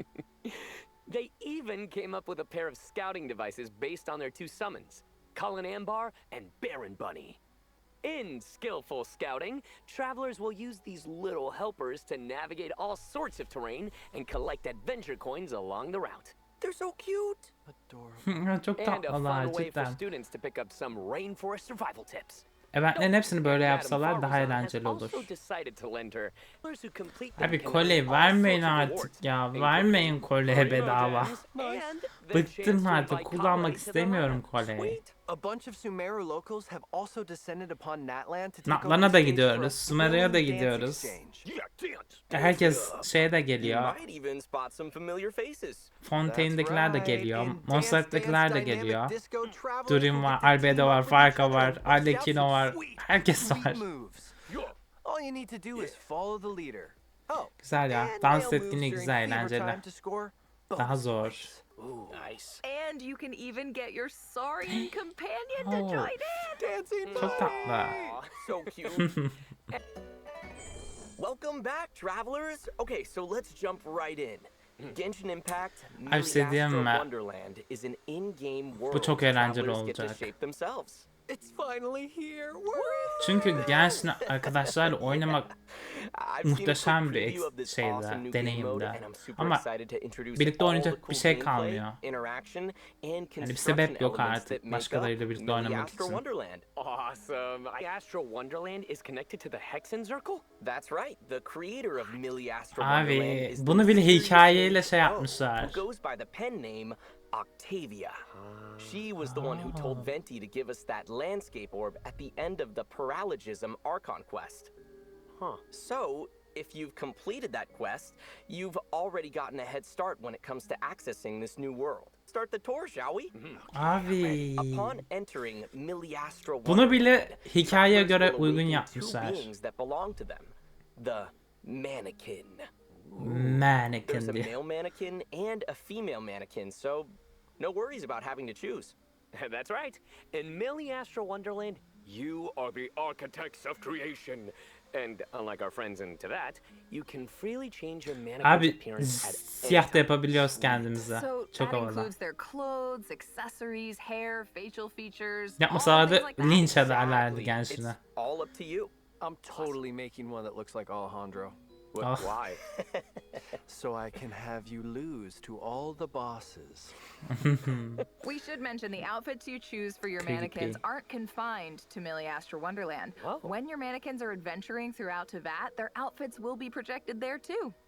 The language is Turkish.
They even came up with a pair of scouting devices based on their two summons, Cullen Ambar and Baron Bunny. In skillful scouting, travelers will use these little helpers to navigate all sorts of terrain and collect adventure coins along the route. They're so cute. Adorable. Çok tatlılar cidden. students to pick up some rainforest survival tips. Eventlerin hepsini böyle yapsalar daha eğlenceli olur. also decided to lend her travelers who complete them Abi kolye vermeyin artık ya. Vermeyin kolye bedava. Bıktım artık kullanmak istemiyorum lineup. kolyeyi. Sweet. A bunch of Sumeru locals have also descended upon Natlan to take over Natlan'a da gidiyoruz. Sumeru'ya da gidiyoruz. Herkes şeye de geliyor. might even spot some familiar faces. Fontaine'dekiler de geliyor. Monster'dakiler de geliyor. Will var, Albedo var, Farka var, Arlecchino var. Herkes var. Oh, Güzel ya. Dans during güzel, eğlenceli. Daha zor. Points. Ooh, nice. And you can even get your Saurian companion to Oh. join in. Dancing Çok tatlı. Aw, so cute. Welcome back, travelers. Okay, so let's jump right in. Genshin Impact Abi bir şey Millie diyeyim Astro? Wonderland is an in-game world çok eğlenceli travelers get to olacak. shape themselves. It's finally here. We're Çünkü gençler arkadaşlarla oynamak muhteşem bir I'm super Ama birlikte oynayacak bir şey kalmıyor. Yani bir sebep yok artık başkalarıyla birlikte oynamak için. Awesome. Astro Wonderland is connected to the Hexen Circle? That's right. The creator of Millie Astro Wonderland Abi is bunu bile hikayeyle şey yapmışlar. Who goes by the pen name Octavia. She was the one who told ah. Venti to give us that landscape orb at the end of the Paralogism Archon quest. Huh. So, if you've completed that quest, you've already gotten a head start when it comes to accessing this new world. Start the tour, shall we? Mm-hmm. Abi. Upon entering Miliastro Bunu bile Wonderland, hikayeye göre uygun yapmışlar. That belong to them. The mannequin. Mannequin There's a diye. male mannequin and a female mannequin, so no worries about having to choose. That's right. In Millie Astro Wonderland, you are the architects of creation. And unlike our friends into that, you can freely change your mannequin's Abi appearance at any siyah da time. yapabiliyoruz kendimize. So Çok that includes their clothes, accessories, hair, facial features. all the Yapmasalardı things like that. linç ederlerdi Exactly. It's all up to you. I'm totally making one that looks like Alejandro. Wh- Oh. Why? So I can have you lose to all the bosses. We should mention the outfits you choose for your Creepy. mannequins aren't confined to Millie Astro Wonderland. Whoa. When your mannequins are adventuring throughout Tavat, their outfits will be projected there too.